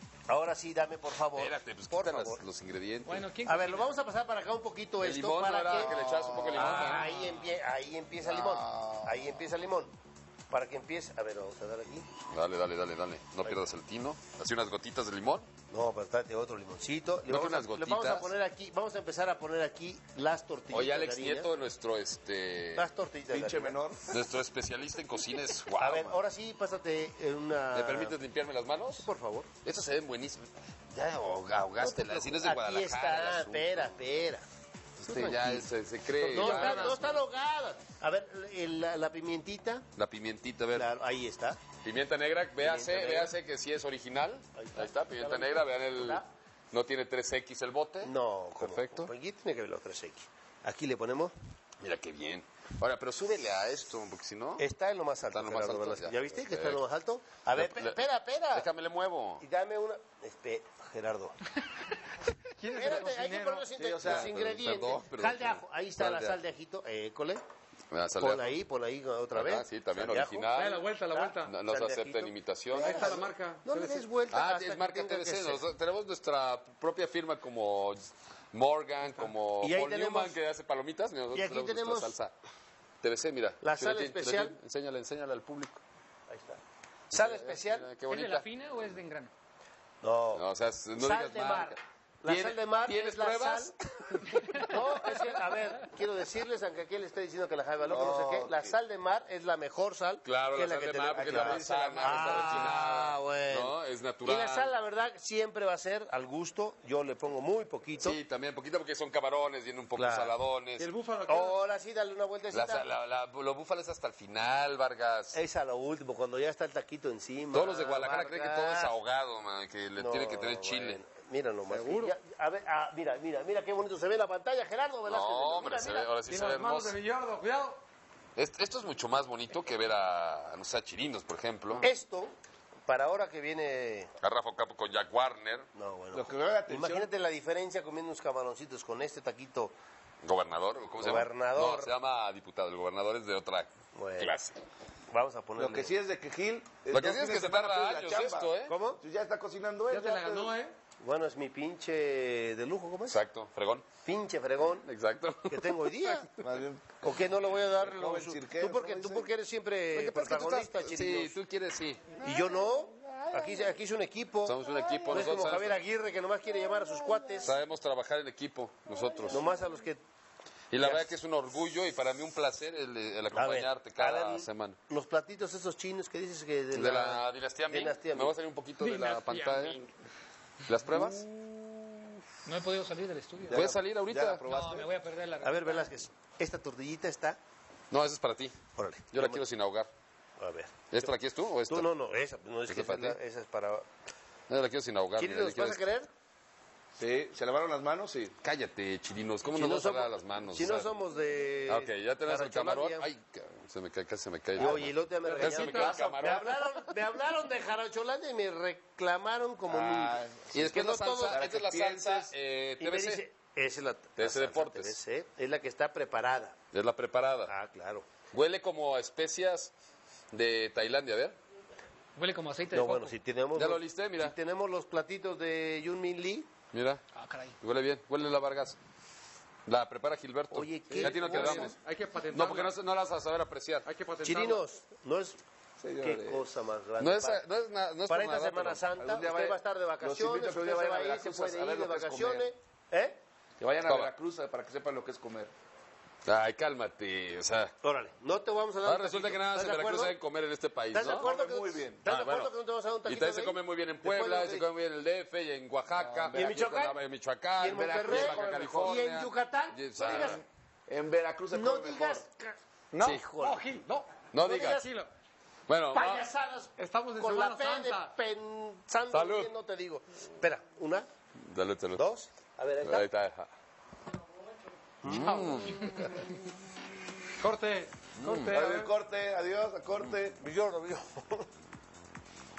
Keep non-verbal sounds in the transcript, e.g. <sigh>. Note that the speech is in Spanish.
Ahora sí, dame por favor. Espérate, pues por las- favor. los ingredientes. Bueno, ¿quién A ver, lo vamos a pasar para acá un poquito el esto limón, para que... Que le echas un poco de limón. Ah, ahí, empie- ahí empieza el limón. Ahí empieza el limón. Para que empiece... A ver, vamos a dar aquí. Dale, dale, dale, dale. No pierdas el tino. Así unas gotitas de limón. No, pero tráete otro limoncito. Le No, vamos, con a, unas le vamos a gotitas. poner aquí, vamos a empezar a poner aquí las tortillitas Oye, Alex de. Nieto, nuestro este Las tortillitas de Pinche menor. nuestro especialista en cocina es <laughs> guau. A ver, man. ahora sí, pásate una... ¿Me permites limpiarme las manos? Por favor. Estas se ven buenísimas. Ya ahog- ahogástela, si no es de Aquí Guadalajara. el está, espera, espera. Este ya es- se, se cree. No, nada no más. están ahogadas. A ver, la, la pimientita. La pimientita, a ver. Claro, ahí está. Pimienta negra, véase, Pimienta negra. véase que sí es original. Ahí está. Ahí está, pimienta ¿Ya la negra, vean el... ¿Está? No tiene 3X el bote. No. Perfecto. Aquí tiene que ver los 3X. Aquí le ponemos. Mira qué bien. Ahora, pero súbele a esto, porque si no... Está en lo más alto. Está en lo más alto, ya. ¿Ya viste que está en lo más alto? A ver, espera, espera. Déjame le muevo. Y dame una. Espera, Gerardo. <laughs> ¿Quién es el Espérate, hay que poner los, inte- o sea, los pero- ingredientes. perdón, pero- sal de ajo. Ahí está sal la de sal de ajito. École. Mira, sale Pon a- ahí, pon ahí otra ¿Verdad? vez. Sí, también Sal de ajo. original. Dale la vuelta, la vuelta. No, no se Sal de aceptan ajito. imitaciones. Ahí está la marca. No le des vuelta. Ah, hasta es que marca tenga que TBC. ser. Nosotros tenemos nuestra propia firma como Morgan, como Y ahí Paul tenemos- Newman que hace palomitas. Nosotros Y aquí nuestra tenemos- salsa TBC, mira. La sal especial. filetín. Enséñale, enséñale al público. Ahí está. Sal Mira, especial. mira, Qué ¿Es de bonita. la fina o es de en grano? No. No, o sea, no sal digas de marca. La ¿Tiene- sal de mar ¿Tienes es la pruebas? sal. <laughs> No, es que, a ver, quiero decirles, aunque aquí le esté diciendo que la jaiba loca, no sé qué, la sal de mar es la mejor sal. Claro, que la sal que de mar, porque es Ah, la sana, está Ah, bueno. ¿no? Es natural. Y la sal, la verdad, siempre va a ser al gusto. Yo le pongo muy poquito. Sí, también poquito porque son camarones, vienen un poco Claro. saladones. ¿Y el búfalo qué? Ahora sí, dale una vueltecita. La, la, la- los búfalos hasta el final, Vargas. Es a lo último, cuando ya está el taquito encima. Todos los de Guadalajara creen que todo es ahogado, man, que le No, tiene que tener chile. bueno, Mira nomás. Seguro. Ya, a ver, ah, mira, mira, mira qué bonito se ve en la pantalla, Gerardo Velázquez. No, Mira, hombre, se ve, ahora sí se ve manos de hermoso. Villardo, cuidado. Est- Esto es mucho más bonito que ver a, no sé, a Chirinos, por ejemplo. Esto, para ahora que viene... A Rafa Capo con Jack Warner, No, bueno. Lo que me da la atención- Imagínate la diferencia comiendo unos camaroncitos con este taquito. gobernador. ¿Cómo se llama? Gobernador. No, se llama diputado. El gobernador es de otra Bueno. clase. Vamos a ponerle... Lo que sí es de que Gil. Lo que sí es que se tarda años esto, ¿eh? ¿Cómo? Ya está cocinando él. Ya te la ganó, ¿eh? Bueno, es mi pinche de lujo, ¿cómo es? Exacto, fregón. Pinche fregón Exacto. que tengo hoy día. <laughs> Más bien. ¿O qué no le voy a dar? Lo- su- cirquero, tú, porque, ¿cómo tú dice? porque eres siempre Lo que pasa es que tú estás-. Sí, tú quieres, sí. Y yo no. Aquí, aquí es un equipo. Somos un equipo. No es como Javier Aguirre que nomás quiere llamar a sus cuates. sabemos trabajar en equipo, nosotros. Nomás a los que... Y la verdad que es un orgullo y para mí un placer el, el A ver, acompañarte cada semana. Los platitos esos chinos que dices que de, De la dinastía Ming. dinastía Me Ming. va a salir un poquito de la pantalla. Ming. ¿Las pruebas? No he podido salir del estudio. ¿Puedes salir ¿Ya ahorita? No, me voy a perder la A ver, Velázquez, esta tortillita está... No, esa es para ti. Órale. Yo la quiero sin ahogar. A ver. ¿Esta la quieres tú o esta? Tú no, no, esa, no es ¿Esta que para esa, ti? esa es para... No, la quiero sin ahogar. ¿Chirinos, le vas a querer? Sí, se lavaron las manos y. Cállate, chirinos. ¿Cómo Si nos no vas a dar las manos? Si O sea, no somos de... ah, Ok, ya tenemos el camarón. Ay, cabrón, se me cae, casi se me cae. Y Oye, el otro día me regañaron. Me hablaron, me hablaron de Jaracholandia y me reclamaron como Ah. Y después Que no todo- salsa, para esta es la salsa eh, Y TBC. esa es la, la TBC salsa Deportes. TBC, es la que está preparada. Es la preparada. Ah, claro. Huele como a especias de Tailandia, a ver. Huele como aceite No, de coco. bueno, si tenemos, Ya lo listé, mira. si tenemos los platitos de Yun Min Lee, Mira, Ah, caray. huele bien. Huele la Vargas. La prepara Gilberto. Oye, ¿qué Ya a ti no te cosa? damos. Hay que patentarla. No, porque no, no la vas a saber apreciar. Hay que patentarla. Chirinos, no es... Señores. Qué cosa más grande. No es, no es, na- no es para esta nada, Semana pero- Santa, usted va a estar de vacaciones, que usted se va a ir, se puede ir de que vacaciones. ¿Eh? Que vayan a. Veracruz para que sepan lo que es comer. Ay, cálmate. O sea, Órale, no te vamos a dar ahora un resulta que nada más en ¿Estás de Veracruz saben comer en este país, ¿Estás de ¿no? acuerdo que, Muy bien. ¿Estás Ah, de acuerdo bueno. que no te vamos a dar un Y taquito también se de come muy bien en Puebla, y se come muy bien en el DF, y en Oaxaca, ¿Y en Michoacán? en Michoacán, ¿Y en Monterrey? ¿Y en Yucatán? Y- o No digas, En Veracruz se no digas, mejor. No, Sí. no, Gil, no. No no digas. Tranquilo. Bueno, no. payasadas. Estamos en Con la Semana P de Santa. pensando Salud. bien, no te digo. Espera, una, Dale, dale. dos, a ver, ahí está. Ahí está. Ajá. <laughs> Corte, corte. a Adiós, corte, adiós, corte. Yo, yo. <laughs>